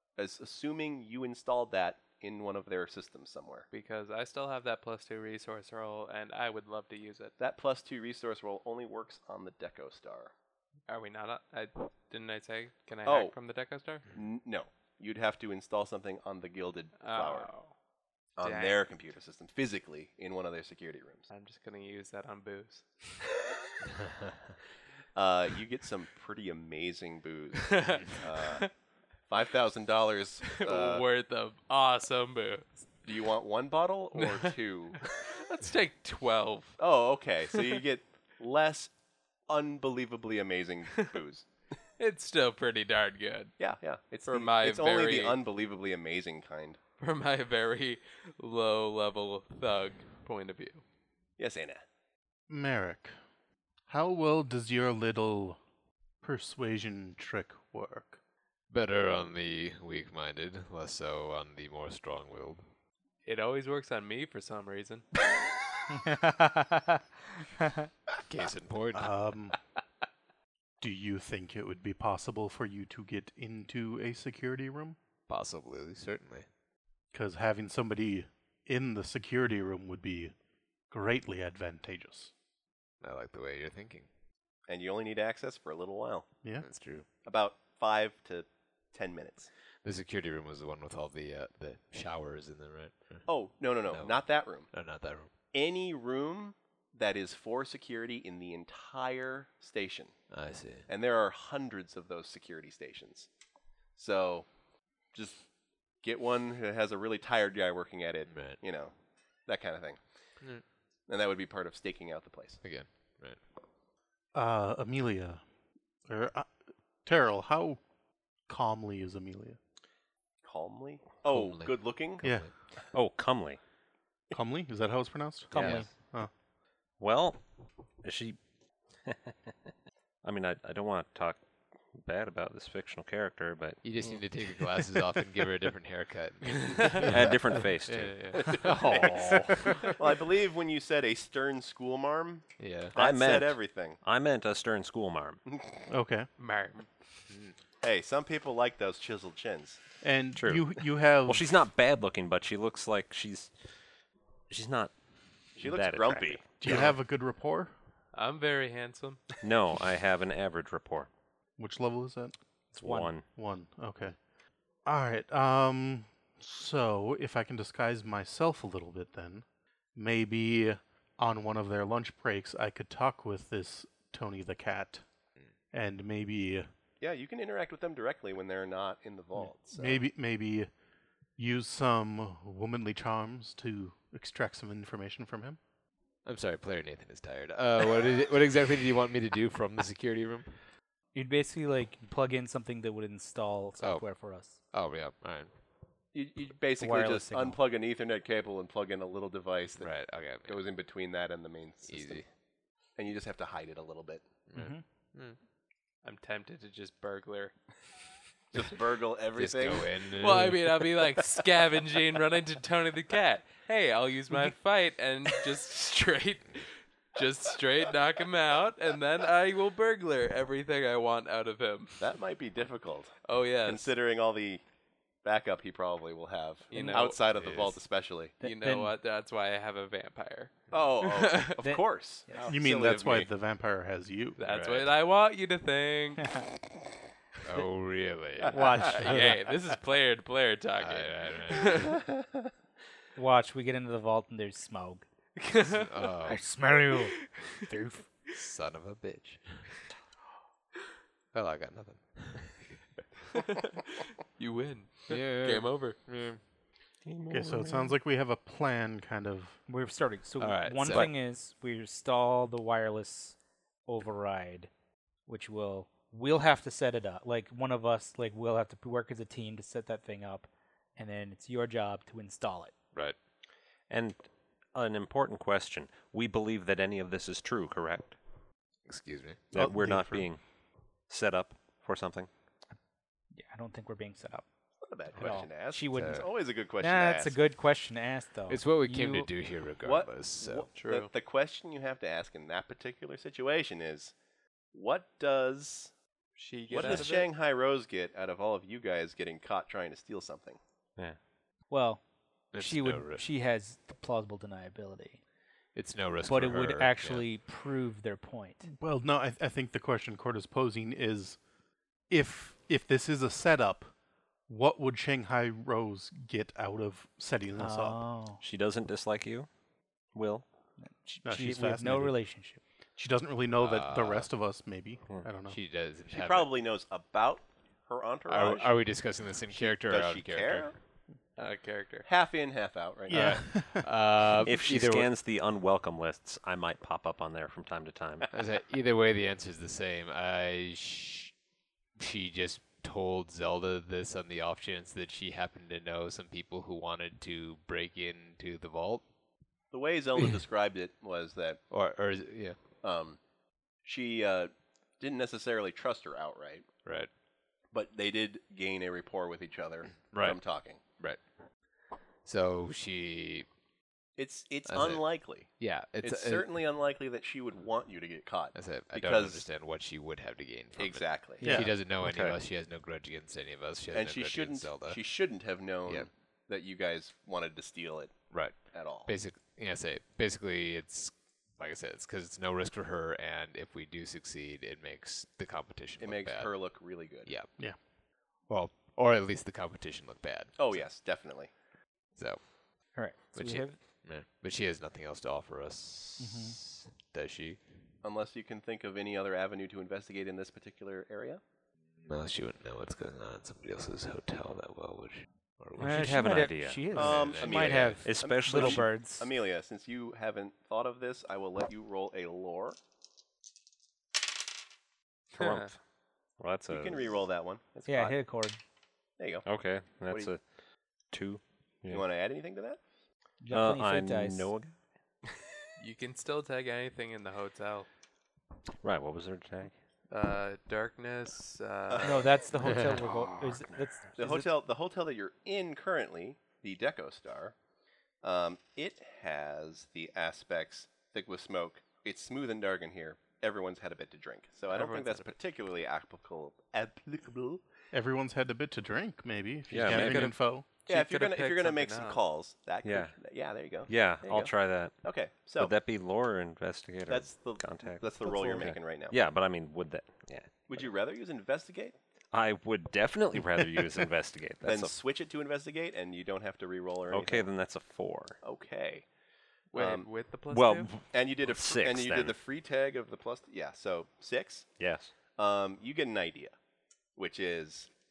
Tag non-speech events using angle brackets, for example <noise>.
As assuming you installed that in one of their systems somewhere. Because I still have that plus two resource roll and I would love to use it. That plus two resource roll only works on the Deco Star. Are we not? I didn't I say? Can I Oh. hack from the Deco Star? N- no, you'd have to install something on the Gilded Flower Oh, on dang their it. computer system, physically in one of their security rooms. I'm just gonna use that on booze. <laughs> uh, you get some pretty amazing <laughs> booze. Uh, Five thousand dollars. Uh. Worth of awesome booze. Do you want one bottle <laughs> or two? Let's take twelve. oh, okay. So you get less unbelievably amazing booze. It's still pretty darn good Yeah, yeah. It's For the- my It's only the very- unbelievably amazing kind. for my very low level thug point of view. Yes, Anna. Merrick, how well does your little persuasion trick work? <laughs> Better on the weak-minded, less so on the more strong-willed. It always works on me for some reason. Case in <laughs> point. Um, do you think it would be possible for you to get into a security room? Possibly, certainly. Because having somebody in the security room would be greatly advantageous. I like the way you're thinking. And you only need access for a little while, Yeah. That's true. about five to ten minutes. The security room was the one with all the uh, the showers in there, right? Oh no, no, no, No. not that room. no, not that room. Any room that is for security in the entire station. I see. and there are hundreds of those security stations. So, just Get one that has a really tired guy working at it. Right. You know, that kind of thing. Right. And that would be part of staking out the place. Again, right. Uh, Amelia, or uh, Terrell, how calmly is Amelia? Calmly. Oh, Calmly. good <laughs> looking. Yeah, Oh, comely. calmly. Is that how it's pronounced? Oh, Calmly. Well, is <laughs> she. I mean, I, I don't want to talk bad about this fictional character, <laughs> but You just need to take your glasses off and give her a different haircut. a different face, Yeah, too. yeah, yeah. well, I believe when you said a stern schoolmarm, <laughs> Yeah. that I said Mm-hmm. meant- everything. I meant a stern schoolmarm. Okay. Martin. Hey, some people like those chiseled chins. And True. you you have Well, she's not bad looking, but she looks like she's. She's not. She looks that grumpy. do you have a good rapport? I'm very handsome. attractive. No, I have an average rapport. Which level is that? It's one. One. Okay. All right. Um. So if I can disguise myself a little bit, then maybe on one of their lunch breaks, I could talk with this Tony the cat, and maybe Yeah, you can interact with them directly when they're not in the vault. So. maybe maybe use some womanly charms to extract some information from him. I'm sorry, player Nathan is tired. Uh, what, is it, what exactly did you want me to do from the security room? You'd basically like plug in something that would install software for us. Oh, yeah. All right. you, you basically wireless just signal. unplug an Ethernet cable and plug in a little device that Right. Okay. okay. goes in between that and the main system. Easy. And you just have to hide it a little bit. I'm tempted to just burglar. Just burgle Just everything. go in. Well, I mean, I'll be like scavenging, run into Tony the cat. Hey, I'll use my fight and just straight, just straight knock him out, and then I will burglar everything I want out of him. That might be difficult, Oh yeah, considering all the backup he probably will have You know, outside of the it vault, is. especially. you know what? That's why I have a vampire. Oh, oh, of That- course. Yes. You mean silly of that's why me. the vampire has you? <laughs> That's Right. what I want you to think. oh, really? Watch, <laughs> Yay, this is player to player talking. watch. We get into the vault and there's smoke. Oh, smell you. son of a bitch. Well, I got nothing. <laughs> You win. Yeah. Game over. Okay, so it sounds like we have a plan, kind of. We're starting. So All right, one so- thing is we install the wireless override, which will we'll have to set it up. Like one of us, like we'll have to p- work as a team to set that thing up, and then it's your job to install it. Right. And an important question. We believe that any of this is true, correct? Excuse me. That Oh, we're the not affirm- being set up for something? Yeah, I don't think we're being set up. Not a bad At all. question to ask. She wouldn't. It's always a good question to Nah, that's a ask. good question to ask, though. It's what we came Oh, You- to do here, What, regardless. so. what- The, the question you have to ask in that particular situation is, what does She what does Shanghai Rose get out of all of you guys getting caught trying to steal something? Yeah. Well, It's she no would. risk. She has plausible deniability, It's no risk. but for it would her, yeah. actually prove their point. Well, no, I, I think the question Court is posing is, if if this is a setup, what would Shanghai Rose get out of setting this up? Oh, She doesn't dislike you, Will? she, No, she- she's we have no fascinated. relationship. She doesn't really know that the Uh, rest of us. Maybe hmm. I don't know. She does. She have it. probably knows about her entourage. Are, are we discussing this in character or does out she of character? Uh, <laughs> character. Half in, half out, right? yeah. <laughs> Uh, If she either wa- <laughs> scans the unwelcome lists, I might pop up on there from time <laughs> to time. I was like, either way, the answer is the same. I sh- she just told Zelda this on the off chance that she happened to know some people who wanted to break into the vault, The way <clears throat> Zelda described it was that or or is it- yeah, um, she uh, didn't necessarily trust her outright, right, but they did gain a rapport with each other Right. from talking. right. So she, It's it's That's it. unlikely. yeah, it's, It's, uh, certainly unlikely that she would want you to get caught. I said, I don't because- understand what she would have to gain from it. Exactly. Yeah. She doesn't know any Okay. of us. She has no grudge against any of us. She has And no she grudge shouldn't against Zelda. she shouldn't have known Yeah. that you guys wanted to steal it right. at all. Basic, yeah, say basically it's like I said, it's because it's no risk for her, and if we do succeed, it makes the competition. It look makes bad. her look really good. Yeah. Yeah. Well, or at least the competition look bad. Oh yes, definitely. So, All right. So Which we it- have yeah. but she has nothing else to offer us, does she? Unless you can think of any other avenue to investigate in this particular area. No, she wouldn't know what's going on at somebody else's hotel that well, would she? Or we should have an idea. Eh, She is. Um, she I mean, might yeah. have Especially <laughs> little she- birds. Amelia, since you haven't thought of this, I will let you roll a lore. Karumph. Well, that's a You can re-roll that one. That's yeah, fine. hit a chord. There you go. Okay, that's do you- a two. You want to add anything to that? You got Uh, plenty of I fate dice. know. a- You can still tag anything in the hotel. Right. What was their tag? Uh, darkness. Uh, No, that's <laughs> the hotel we're Oh, going. Is, that's The is it- hotel, the hotel that you're in currently, the Deco Star, um, it has the aspects thick with smoke. It's smooth and dark in here. Everyone's had a bit to drink, so I don't Everyone's think that's particularly applicable. Applicable. Everyone's had a bit to drink, maybe. If you Yeah, yeah, maybe. gathering info. Yeah, if you're could have gonna if you're picked gonna make something some up. calls, that could, Yeah. yeah, there you go. Yeah, There you I'll go. try that. Okay, so would that be lore or investigator? that's the contact. that's the role you're making right now. Yeah, but I mean, would that? Yeah, Would you rather use investigate, I would definitely rather <laughs> use investigate. That's then a, switch it to investigate, and you don't have to re-roll or okay, anything? then that's a four. Okay. wait, um, with the plus well, <laughs> two? v- And you did a fr- Six, and you then. did the free tag of the plus. yeah, so six. yes. um, you get an idea, which is